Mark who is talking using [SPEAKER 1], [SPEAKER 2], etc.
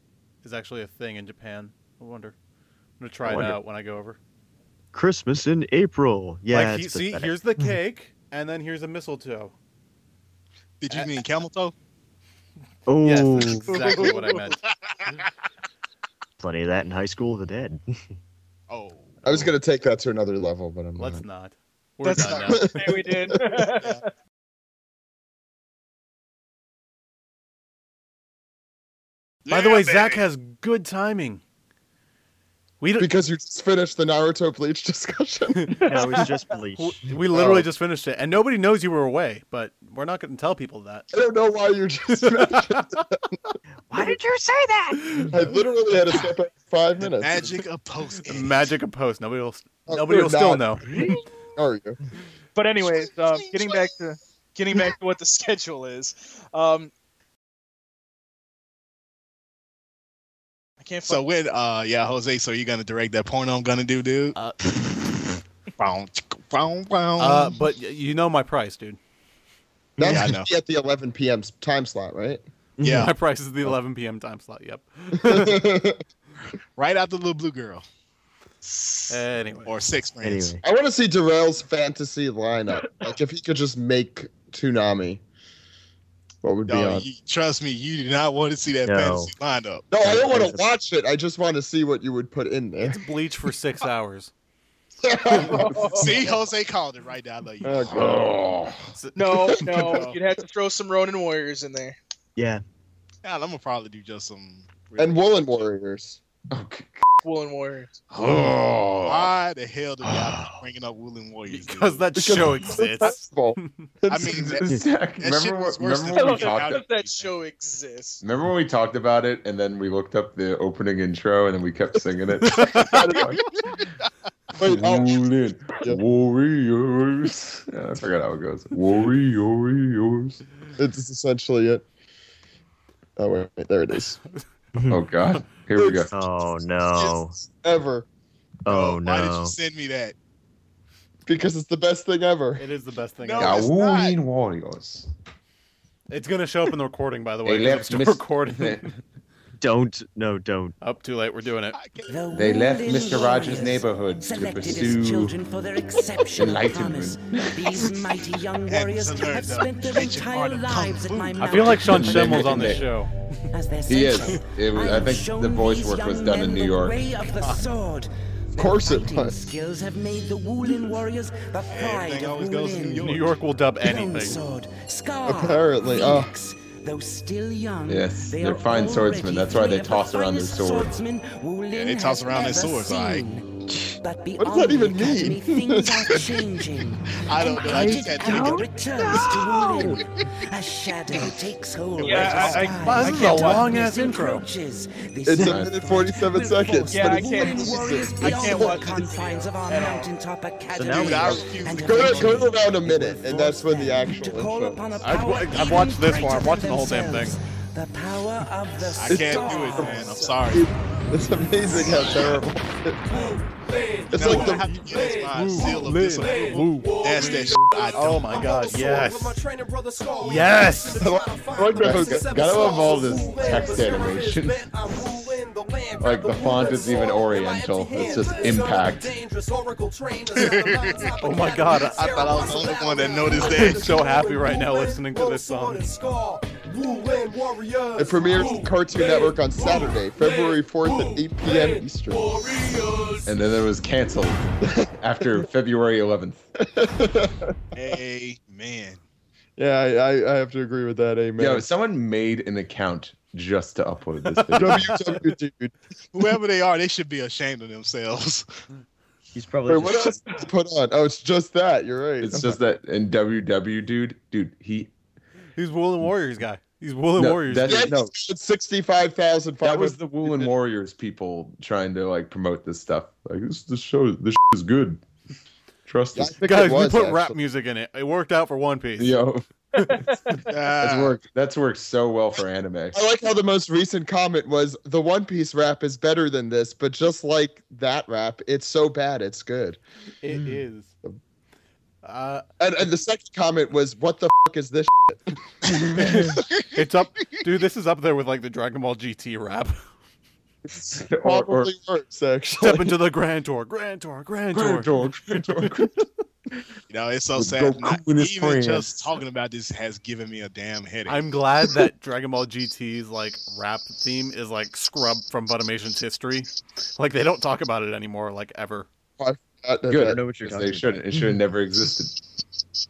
[SPEAKER 1] is actually a thing in Japan. I wonder. I'm gonna try
[SPEAKER 2] I
[SPEAKER 1] it
[SPEAKER 2] wonder.
[SPEAKER 1] out when I go over.
[SPEAKER 2] Christmas in April. Yeah.
[SPEAKER 1] like, he,
[SPEAKER 2] it's
[SPEAKER 1] see,
[SPEAKER 2] pathetic.
[SPEAKER 1] here's the cake, and then here's a mistletoe.
[SPEAKER 3] Did
[SPEAKER 1] Uh,
[SPEAKER 3] you mean camel toe?
[SPEAKER 2] oh,
[SPEAKER 1] Yes, that's exactly what I meant.
[SPEAKER 2] plenty of that in High School of the Dead.
[SPEAKER 3] Oh.
[SPEAKER 4] I was going to take that to another level, but I'm
[SPEAKER 1] Let's
[SPEAKER 4] not.
[SPEAKER 1] not. We're
[SPEAKER 5] That's
[SPEAKER 1] done
[SPEAKER 5] not
[SPEAKER 1] now.
[SPEAKER 5] what we did.
[SPEAKER 1] By the way,
[SPEAKER 3] Yeah,
[SPEAKER 1] Zach
[SPEAKER 3] baby.
[SPEAKER 1] has good timing. We don't,
[SPEAKER 4] Because you just finished the Naruto Bleach discussion.
[SPEAKER 2] No, it was just bleach.
[SPEAKER 1] we we literally
[SPEAKER 4] Oh.
[SPEAKER 1] just finished it, and nobody knows you were away. But we're not going to tell people that.
[SPEAKER 4] I don't know why you just mentioned
[SPEAKER 2] Why did you say that?
[SPEAKER 4] I literally had to step back five
[SPEAKER 3] The
[SPEAKER 4] minutes.
[SPEAKER 3] magic of post
[SPEAKER 1] The magic of post. Nobody will.
[SPEAKER 4] Oh,
[SPEAKER 1] nobody
[SPEAKER 4] you're
[SPEAKER 1] will still
[SPEAKER 4] not.
[SPEAKER 1] know.
[SPEAKER 4] How are you?
[SPEAKER 5] but anyways, um, getting back to getting back to what the schedule is. Um, can't.
[SPEAKER 3] So
[SPEAKER 5] So
[SPEAKER 3] when uh yeah, Jose, so you're gonna direct that porno I'm gonna do, dude?
[SPEAKER 1] Uh,
[SPEAKER 3] Bow, chicka, bow, bow.
[SPEAKER 1] uh, but y- you know my price, dude.
[SPEAKER 4] That's
[SPEAKER 3] Yeah, I
[SPEAKER 4] gonna
[SPEAKER 3] know.
[SPEAKER 4] be at the 11 p.m. time slot, right?
[SPEAKER 3] yeah,
[SPEAKER 1] My price is the 11 p.m. time slot. Yep.
[SPEAKER 3] right after Little Blue Girl.
[SPEAKER 1] Anyway.
[SPEAKER 3] Or six minutes.
[SPEAKER 2] Anyway,
[SPEAKER 4] I want to see Darrell's fantasy lineup. Like if he could just make Toonami, what would be
[SPEAKER 3] Yo,
[SPEAKER 4] on?
[SPEAKER 3] you, trust me, you do not want to see that
[SPEAKER 2] No.
[SPEAKER 3] fantasy lineup.
[SPEAKER 4] No, I don't want to watch it. I just want to see what you would put in there.
[SPEAKER 1] Bleach for six hours.
[SPEAKER 5] Oh.
[SPEAKER 3] See, Jose called it right now. I love you.
[SPEAKER 4] Oh, God.
[SPEAKER 5] no, no, you'd have to throw some Ronin warriors in there.
[SPEAKER 2] yeah,
[SPEAKER 3] God, I'm gonna probably do just some.
[SPEAKER 4] And Woolen Warriors.
[SPEAKER 5] Woolen warriors.
[SPEAKER 6] Oh.
[SPEAKER 3] Why the hell do y'all keep bringing up Woolen Warriors? dude?
[SPEAKER 1] Because that show exists.
[SPEAKER 4] Festival.
[SPEAKER 3] I mean, that, that
[SPEAKER 6] Zach,
[SPEAKER 3] shit
[SPEAKER 6] remember,
[SPEAKER 3] was
[SPEAKER 6] what,
[SPEAKER 3] worse
[SPEAKER 6] remember,
[SPEAKER 3] than
[SPEAKER 6] when we
[SPEAKER 3] fucking
[SPEAKER 6] talked,
[SPEAKER 3] Howdy.
[SPEAKER 5] that show exists.
[SPEAKER 6] remember when we talked about it and then we looked up the opening intro and then we kept singing it?
[SPEAKER 4] Wait, oh,
[SPEAKER 6] Rolling
[SPEAKER 4] Yeah.
[SPEAKER 6] Warriors. Yeah, I forgot how it goes. Warriors.
[SPEAKER 4] it's essentially it. Oh wait, wait, there it is.
[SPEAKER 6] Oh God. Here we go.
[SPEAKER 2] oh no,
[SPEAKER 4] Ever
[SPEAKER 2] oh
[SPEAKER 3] Why did
[SPEAKER 2] no,
[SPEAKER 3] you send me that?
[SPEAKER 4] because it's the best thing ever.
[SPEAKER 1] It is the best thing.
[SPEAKER 3] No.
[SPEAKER 1] ever.
[SPEAKER 3] it's not.
[SPEAKER 6] Howling Warriors.
[SPEAKER 1] It's gonna show up in the recording, by the way.
[SPEAKER 6] They
[SPEAKER 1] 'cause I'm
[SPEAKER 6] left
[SPEAKER 1] still
[SPEAKER 6] Miss-
[SPEAKER 1] recording.
[SPEAKER 2] don't, no, don't.
[SPEAKER 1] Up too late. We're doing it.
[SPEAKER 3] I can't-
[SPEAKER 6] They left Mr. Rogers' neighborhood to
[SPEAKER 7] Selected
[SPEAKER 6] pursue.
[SPEAKER 7] as children for their exceptional
[SPEAKER 6] enlightenment.
[SPEAKER 7] promise, these mighty young warriors
[SPEAKER 3] Hands alert,
[SPEAKER 7] have
[SPEAKER 3] the
[SPEAKER 7] spent their
[SPEAKER 3] ancient art
[SPEAKER 7] entire
[SPEAKER 3] of
[SPEAKER 7] lives at
[SPEAKER 3] Kung
[SPEAKER 7] my
[SPEAKER 3] Fu.
[SPEAKER 7] mountain.
[SPEAKER 1] I feel like Sean
[SPEAKER 6] Shim-
[SPEAKER 1] Shem was on this show.
[SPEAKER 7] As their
[SPEAKER 6] He is.
[SPEAKER 7] sentient,
[SPEAKER 6] It was,
[SPEAKER 7] I
[SPEAKER 6] I
[SPEAKER 7] have
[SPEAKER 6] think
[SPEAKER 7] shown
[SPEAKER 6] the voice
[SPEAKER 7] these
[SPEAKER 6] work was
[SPEAKER 7] young
[SPEAKER 6] done
[SPEAKER 7] men
[SPEAKER 6] in New
[SPEAKER 7] the
[SPEAKER 6] York.
[SPEAKER 7] way of the sword. Their
[SPEAKER 4] course it
[SPEAKER 7] fighting
[SPEAKER 4] was.
[SPEAKER 7] skills have made the Wulin warriors the pride
[SPEAKER 3] Everything
[SPEAKER 7] of
[SPEAKER 3] always goes to New
[SPEAKER 7] Wulin.
[SPEAKER 1] New York will dub
[SPEAKER 7] Lone
[SPEAKER 1] anything.
[SPEAKER 7] Sword, Scar,
[SPEAKER 4] Apparently, oh.
[SPEAKER 7] Phoenix. Though still young,
[SPEAKER 6] ah. Yes,
[SPEAKER 7] they
[SPEAKER 6] they're
[SPEAKER 7] are
[SPEAKER 6] fine swordsmen.
[SPEAKER 7] already
[SPEAKER 6] That's why they
[SPEAKER 7] three of the
[SPEAKER 6] toss around their
[SPEAKER 7] finest
[SPEAKER 6] swords.
[SPEAKER 7] swordsmen Wulin
[SPEAKER 3] Yeah, they toss
[SPEAKER 7] has
[SPEAKER 3] around their
[SPEAKER 7] ever
[SPEAKER 3] swords, all right.
[SPEAKER 7] seen.
[SPEAKER 4] What does
[SPEAKER 7] But beyond
[SPEAKER 4] that even
[SPEAKER 7] the academy,
[SPEAKER 4] mean?
[SPEAKER 7] things are changing.
[SPEAKER 3] I don't know. I just had
[SPEAKER 7] Hated
[SPEAKER 3] to
[SPEAKER 7] anger
[SPEAKER 3] think
[SPEAKER 7] returns to Wulin. A shadow takes hold.
[SPEAKER 3] Yeah,
[SPEAKER 7] of the
[SPEAKER 3] I-
[SPEAKER 1] I-
[SPEAKER 7] skies.
[SPEAKER 1] wow, this is a
[SPEAKER 7] Darkness
[SPEAKER 1] long-ass intro.
[SPEAKER 7] encroaches. This
[SPEAKER 4] It's a
[SPEAKER 7] night
[SPEAKER 4] minute 47
[SPEAKER 7] will
[SPEAKER 4] seconds.
[SPEAKER 7] force
[SPEAKER 5] Yeah,
[SPEAKER 4] but
[SPEAKER 5] I
[SPEAKER 4] it's-
[SPEAKER 5] can't-
[SPEAKER 7] Wulin warriors
[SPEAKER 5] I can't
[SPEAKER 7] beyond
[SPEAKER 5] watch
[SPEAKER 7] the
[SPEAKER 5] this
[SPEAKER 7] confines of our
[SPEAKER 5] at all.
[SPEAKER 7] mountaintop academy.
[SPEAKER 2] now
[SPEAKER 3] Dude, I refuse
[SPEAKER 7] And
[SPEAKER 3] to
[SPEAKER 4] Go,
[SPEAKER 7] eventually
[SPEAKER 4] go around a
[SPEAKER 7] it
[SPEAKER 4] minute,
[SPEAKER 7] will
[SPEAKER 4] and that's when
[SPEAKER 7] force
[SPEAKER 4] the
[SPEAKER 7] them
[SPEAKER 4] actual
[SPEAKER 7] to call
[SPEAKER 4] intro
[SPEAKER 7] upon a
[SPEAKER 4] is.
[SPEAKER 1] I've
[SPEAKER 7] power
[SPEAKER 1] wa- I've
[SPEAKER 7] even
[SPEAKER 1] watched this
[SPEAKER 7] greater
[SPEAKER 1] one. I've watched
[SPEAKER 7] than
[SPEAKER 1] the whole damn
[SPEAKER 7] themselves. The power of the
[SPEAKER 3] I can't do it, man. I'm sorry.
[SPEAKER 4] It's amazing how terrible. It's
[SPEAKER 3] No,
[SPEAKER 4] like
[SPEAKER 3] I have
[SPEAKER 4] the
[SPEAKER 3] to get this my seal of disapproval. That's that shit I don't.
[SPEAKER 1] Oh my god, yes.
[SPEAKER 7] Yes.
[SPEAKER 6] Gotta evolve this text animation. Like, the font is even oriental. It's just impact.
[SPEAKER 7] oh
[SPEAKER 1] my God, I- I
[SPEAKER 3] thought I was the only one that noticed that.
[SPEAKER 1] I'm so happy right now listening to this song.
[SPEAKER 4] it premieres on Cartoon Network on Saturday, February 4th at 8 p.m. Eastern.
[SPEAKER 6] And then it was canceled after February 11th.
[SPEAKER 3] Amen.
[SPEAKER 4] Yeah, I, I, I have to agree with that. Amen.
[SPEAKER 6] Yo, someone made an account just to upload this video.
[SPEAKER 4] WW dude.
[SPEAKER 3] Whoever they are, they should be ashamed of themselves.
[SPEAKER 2] He's
[SPEAKER 4] Wait,
[SPEAKER 2] probably
[SPEAKER 4] what
[SPEAKER 2] just,
[SPEAKER 4] else did you put on? Oh, it's just that. You're right.
[SPEAKER 6] It's just that in WW, dude, dude, he
[SPEAKER 1] He's Woolen Warriors guy. He's Woolen
[SPEAKER 6] No,
[SPEAKER 1] Warriors.
[SPEAKER 6] that-
[SPEAKER 1] dude.
[SPEAKER 4] Yeah,
[SPEAKER 6] no.
[SPEAKER 4] it's 65,500.
[SPEAKER 6] that was the Woolen Warriors people trying to like promote this stuff. Like this, this show, this shit is good. Trust
[SPEAKER 4] Yeah, I
[SPEAKER 6] us.
[SPEAKER 4] think
[SPEAKER 1] Guys,
[SPEAKER 4] it was,
[SPEAKER 1] we put rap
[SPEAKER 4] actually.
[SPEAKER 1] music in it. It worked out for One Piece.
[SPEAKER 6] Yo, that's
[SPEAKER 3] Ah,
[SPEAKER 6] worked. That's worked so well for anime.
[SPEAKER 4] I like how the most recent comment was the One Piece rap is better than this, but just like that rap, it's so bad, it's good.
[SPEAKER 1] It is. Uh,
[SPEAKER 4] And, and the second comment was, "What the fuck is this?"
[SPEAKER 1] it's up, dude. This is up there with like the Dragon Ball GT rap.
[SPEAKER 6] Or, or
[SPEAKER 4] Probably worse, actually.
[SPEAKER 1] Step into the Grand Tour, Grand Tour, Grand Tour.
[SPEAKER 3] you know, it's so
[SPEAKER 6] With
[SPEAKER 3] sad.
[SPEAKER 6] Goku
[SPEAKER 3] Not,
[SPEAKER 6] and
[SPEAKER 3] even
[SPEAKER 6] his friends.
[SPEAKER 3] just talking about this has given me a damn headache.
[SPEAKER 1] I'm glad that Dragon Ball GT's like rap theme is like scrubbed from Funimation's history. Like they don't talk about it anymore, like ever.
[SPEAKER 4] Uh,
[SPEAKER 2] I
[SPEAKER 4] that-
[SPEAKER 6] Good.
[SPEAKER 2] don't know
[SPEAKER 4] that-
[SPEAKER 2] what you're
[SPEAKER 6] they
[SPEAKER 2] talking
[SPEAKER 6] should. It should have never existed.